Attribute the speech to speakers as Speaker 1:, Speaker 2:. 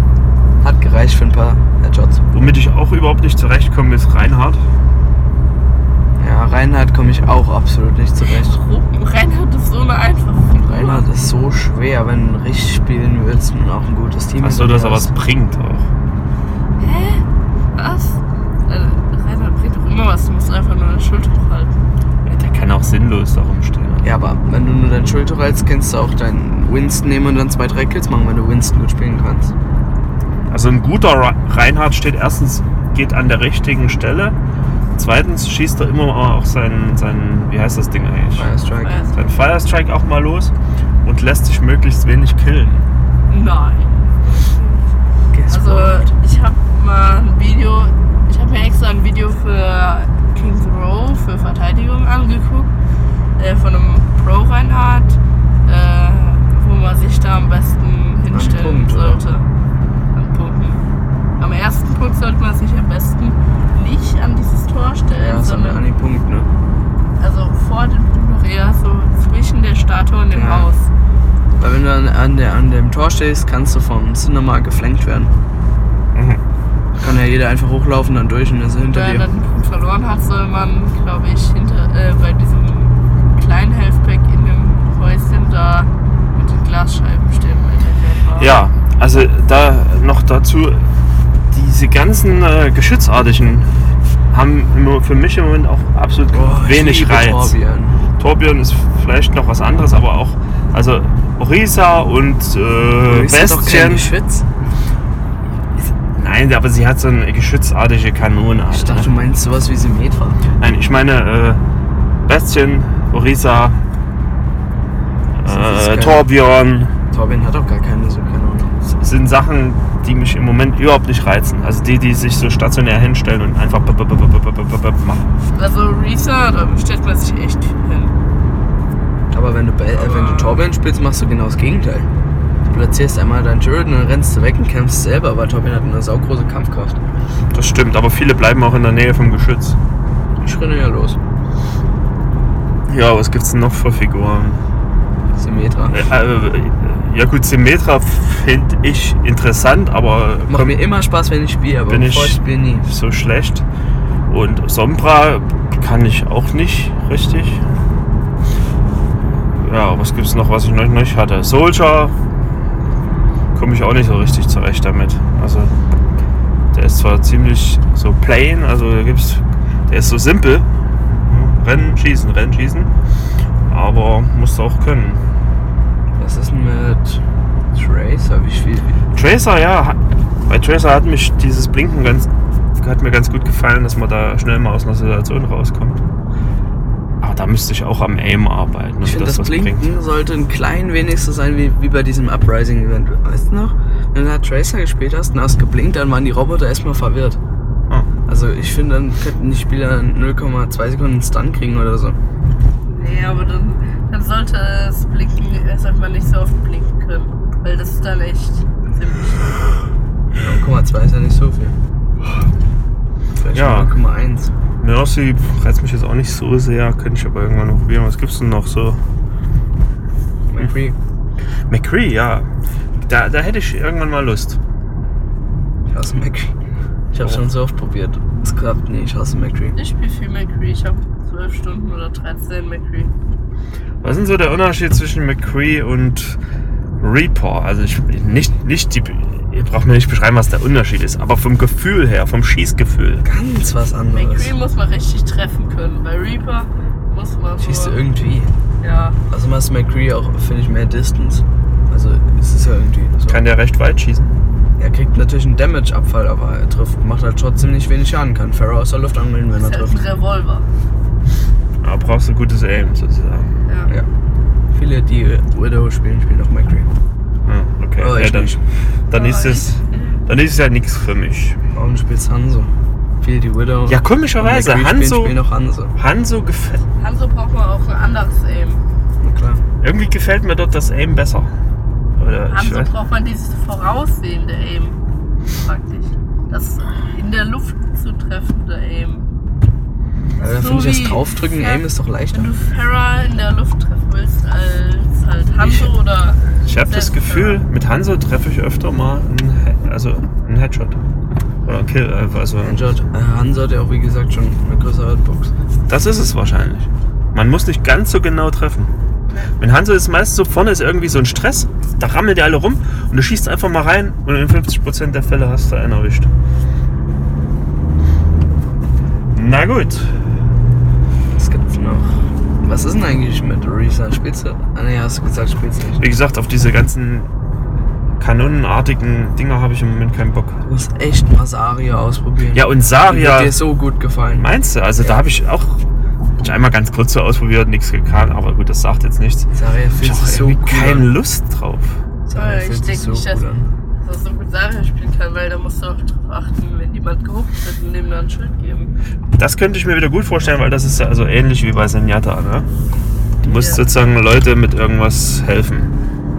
Speaker 1: Hat gereicht für ein paar Headshots.
Speaker 2: Womit ich auch überhaupt nicht zurechtkomme, ist Reinhard.
Speaker 1: Ja, Reinhard komme ich auch absolut nicht zurecht.
Speaker 3: Rum- Reinhard ist so eine einfache Figur.
Speaker 1: Reinhard ist so schwer, wenn du richtig spielen willst und auch ein gutes Team
Speaker 2: Achso, Also,
Speaker 1: hinter
Speaker 2: dass
Speaker 1: dir
Speaker 2: er was
Speaker 1: hast.
Speaker 2: bringt auch.
Speaker 3: Hä? Was? Äh, Reinhard bringt doch immer was. Du musst einfach nur deine Schuld hochhalten.
Speaker 2: Ja, der kann auch sinnlos da rumstehen.
Speaker 1: Ja, aber wenn du nur dein Schulter reizt, kannst du auch deinen Winston nehmen und dann zwei, drei Kills machen, wenn du Winston gut spielen kannst.
Speaker 2: Also ein guter Ra- Reinhard steht erstens, geht an der richtigen Stelle. Zweitens schießt er immer auch seinen, seinen wie heißt das Ding eigentlich?
Speaker 1: Fire Strike.
Speaker 3: Fire
Speaker 2: Sein Firestrike auch mal los und lässt sich möglichst wenig killen.
Speaker 3: Nein.
Speaker 1: Guess
Speaker 3: Also
Speaker 1: what?
Speaker 3: ich habe mal ein Video, ich habe mir extra ein Video für Kings Row für Verteidigung angeguckt äh, von einem Pro Reinhardt, äh, wo man sich da am besten hinstellen
Speaker 1: Punkt, oder?
Speaker 3: sollte. An Punkten. Am ersten Punkt sollte man sich am besten nicht an dieses Tor stellen,
Speaker 1: Ja, so ein
Speaker 3: sondern
Speaker 1: Ani-Punkt, ne?
Speaker 3: also vor dem Punkt noch eher so zwischen der Statue und dem
Speaker 1: Ja.
Speaker 3: Haus.
Speaker 1: Weil wenn du an, an, der, an dem Tor stehst, kannst du vom Cinema geflankt werden.
Speaker 2: Mhm.
Speaker 1: Kann ja jeder einfach hochlaufen, dann durch und dann ist er hinter
Speaker 3: Wer
Speaker 1: dir.
Speaker 3: Äh, dann den Punkt verloren hat, soll man, glaube ich, hinter, äh, bei diesem kleinen Halfback in dem Häuschen da mit den Glasscheiben stehen. Weil der Wert war.
Speaker 2: Ja, also da noch dazu, diese ganzen äh, Geschützartigen haben nur für mich im Moment auch absolut
Speaker 1: Boah, Oh, ich
Speaker 2: wenig
Speaker 1: liebe
Speaker 2: Reiz.
Speaker 1: Torbjörn.
Speaker 2: Torbjörn ist vielleicht noch was anderes, aber auch, also Orisa und äh,
Speaker 1: Ist das doch
Speaker 2: Bestien.
Speaker 1: kein Geschütz?
Speaker 2: Nein, aber sie hat so eine geschützartige Kanone.
Speaker 1: Ich dachte, du meinst sowas wie Symmetra.
Speaker 2: Nein, ich meine äh, Bestien, Orisa,
Speaker 1: Das ist
Speaker 2: äh,
Speaker 1: geil.
Speaker 2: Torbjörn.
Speaker 1: Torbjörn hat doch gar keine so Kanone.
Speaker 2: sind Sachen, die mich im Moment überhaupt nicht reizen. Also die, die sich so stationär hinstellen und einfach bap, bap, bap, bap, bap, bap, bap machen.
Speaker 3: Also Risa, da stellt man sich echt viel hin.
Speaker 1: Aber wenn du, Be- äh, wenn du Torbjörn spielst, machst du genau das Gegenteil. Du platzierst einmal deinen Turret und dann rennst du weg und kämpfst selber, weil Torbjörn hat eine saugroße Kampfkraft.
Speaker 2: Das stimmt, aber viele bleiben auch in der Nähe vom Geschütz.
Speaker 1: Ich renne ja los.
Speaker 2: Ja, was gibt's denn noch für Figuren?
Speaker 1: Symmetra.
Speaker 2: Äh, äh, ja gut, Symmetra finde ich interessant, aber
Speaker 1: Macht mir immer Spaß, wenn ich spiele, aber
Speaker 2: Bin
Speaker 1: bevor
Speaker 2: ich-
Speaker 1: ich spiele, nie.
Speaker 2: so schlecht. Und Sombra kann ich auch nicht richtig. Ja, was gibt's noch, was ich noch nicht hatte? Soldier komme ich auch nicht so richtig zurecht damit. Also der ist zwar ziemlich so plain, also da gibt's, der ist so simpel. Rennen, schießen, rennen, schießen. Aber musst du auch können.
Speaker 1: Was ist denn mit Tracer? Wie viel?
Speaker 2: Tracer, ja. ha- Bei Tracer hat mich dieses Blinken ganz, hat mir ganz gut gefallen, dass man da schnell mal aus einer Situation rauskommt. Aber da müsste ich auch am Aim arbeiten. ob
Speaker 1: Ich finde, das,
Speaker 2: Also was
Speaker 1: Blinken
Speaker 2: bringt.
Speaker 1: sollte ein klein wenig so sein wie, wie bei diesem Uprising-Event. Weißt du noch? Wenn du da Tracer gespielt hast und hast geblinkt, dann waren die Roboter erstmal verwirrt.
Speaker 2: Ah.
Speaker 1: Also ich finde, dann könnten die Spieler 0,2 Sekunden einen Stun kriegen oder so.
Speaker 3: Nee, aber dann, dann sollte es blinken, äh, sollte man nicht so oft blinken können. Weil das ist dann echt ziemlich.
Speaker 1: 0,2 ist ja nicht so viel. Vielleicht
Speaker 2: Ja.
Speaker 1: 0,1.
Speaker 2: Mercy reizt mich jetzt auch nicht so sehr, könnte ich aber irgendwann noch probieren. Was gibt's denn noch so?
Speaker 1: McCree.
Speaker 2: McCree, ja. Da, da hätte ich irgendwann mal Lust.
Speaker 1: Ich hasse McCree. Ich habe
Speaker 2: Oh.
Speaker 1: schon so oft probiert. Es klappt nicht. Ich hasse McCree.
Speaker 3: Ich spiele viel McCree. Ich habe 12 Stunden oder 13 McCree.
Speaker 2: Was ist denn so der Unterschied zwischen McCree und Reaper? Also ich nicht, nicht die. Ihr braucht mir nicht beschreiben, was der Unterschied ist, aber vom Gefühl her, vom Schießgefühl.
Speaker 1: Ganz was anderes.
Speaker 3: McCree muss man richtig treffen können. Bei Reaper muss man so.
Speaker 1: Schießt du irgendwie.
Speaker 3: ja.
Speaker 1: Also machst McCree auch, finde ich, mehr Distance. Also es ist ja irgendwie so.
Speaker 2: Kann der recht weit schießen?
Speaker 1: er kriegt natürlich einen Damage-Abfall, aber er trifft, macht halt trotzdem nicht wenig Schaden. Kann Pharaoh aus der Luft angeln, wenn er
Speaker 3: Ist halt ein
Speaker 1: trifft.
Speaker 3: Revolver.
Speaker 2: Aber brauchst du gutes Aim sozusagen.
Speaker 3: Ja.
Speaker 1: Ja. Viele, die Widow spielen, spielen auch McCree.
Speaker 2: Ja, Ah, okay.
Speaker 1: Aber
Speaker 2: ja,
Speaker 1: Oh, ich
Speaker 2: dann,
Speaker 1: nicht. Oh,
Speaker 2: dann ist
Speaker 3: Aber
Speaker 2: es dann ist es ja nichts für mich.
Speaker 1: Warum spielst Hanzo? Viel die Widow.
Speaker 2: Ja,
Speaker 1: und
Speaker 2: komischerweise
Speaker 1: McCree
Speaker 2: Hanzo
Speaker 1: Spielen, spielen auch Hanzo.
Speaker 2: Hanzo gefällt
Speaker 3: Hanso braucht man auch ein anderes Aim.
Speaker 1: Na klar.
Speaker 2: irgendwie gefällt mir dort das Aim besser. Oder ich
Speaker 3: Hanso
Speaker 2: weiß,
Speaker 3: braucht man dieses voraussehende Aim. Praktisch. Das in der Luft zu treffende Aim.
Speaker 1: Aber da
Speaker 3: So
Speaker 1: finde ich
Speaker 3: wie-
Speaker 1: das Draufdrücken,
Speaker 3: ja.
Speaker 1: Aim ist doch leichter.
Speaker 3: Wenn du Farah in der Luft treffen willst als halt Hanso
Speaker 2: Ich-
Speaker 3: oder.
Speaker 2: ich habe das
Speaker 3: selbst
Speaker 2: Gefühl, mit Hanzo treffe ich öfter mal einen, He- also einen Headshot. Oder einen Kill, einfach, also
Speaker 1: Hanzo hat, äh, Hanzo hat ja auch, wie gesagt, schon eine größere Hitbox.
Speaker 2: Das ist es wahrscheinlich. Man muss nicht ganz so genau treffen. Wenn Hanse ist meist so vorne ist irgendwie so ein Stress, da rammeln die alle rum und du schießt einfach mal rein und in 50% der Fälle hast du einen erwischt. Na gut.
Speaker 1: Was gibt's noch? Was ist denn eigentlich mit Reason? Spielst du? Ah, nee, hast du gesagt, spielst du nicht.
Speaker 2: Wie gesagt, auf diese ganzen kanonenartigen Dinger habe ich im Moment keinen Bock.
Speaker 1: Du musst echt mal Saria ausprobieren.
Speaker 2: Ja, und
Speaker 1: Die wird
Speaker 2: Saria.
Speaker 1: dir so gut gefallen.
Speaker 2: Meinst du? Also da habe ich auch hab ich einmal ganz kurz so ausprobiert, nichts gekannt, aber gut, das sagt jetzt nichts.
Speaker 1: Saria
Speaker 2: Ich
Speaker 1: fühlt
Speaker 2: habe
Speaker 1: sich so
Speaker 2: irgendwie
Speaker 1: gut
Speaker 2: keine
Speaker 1: an.
Speaker 2: Lust drauf.
Speaker 1: Saria
Speaker 3: Ich
Speaker 1: fühlt sich
Speaker 3: denk
Speaker 1: so
Speaker 3: nicht, dass-
Speaker 1: gut an.
Speaker 3: dass er so gut Sache spielen kann, weil da musst du auch drauf achten, wenn jemand gehuckt wird und dem dann ein Schild geben.
Speaker 2: Das könnte ich mir wieder gut vorstellen, weil das ist ja also ähnlich wie bei Senjata, ne? Du musst
Speaker 3: Ja.
Speaker 2: sozusagen Leute mit irgendwas helfen.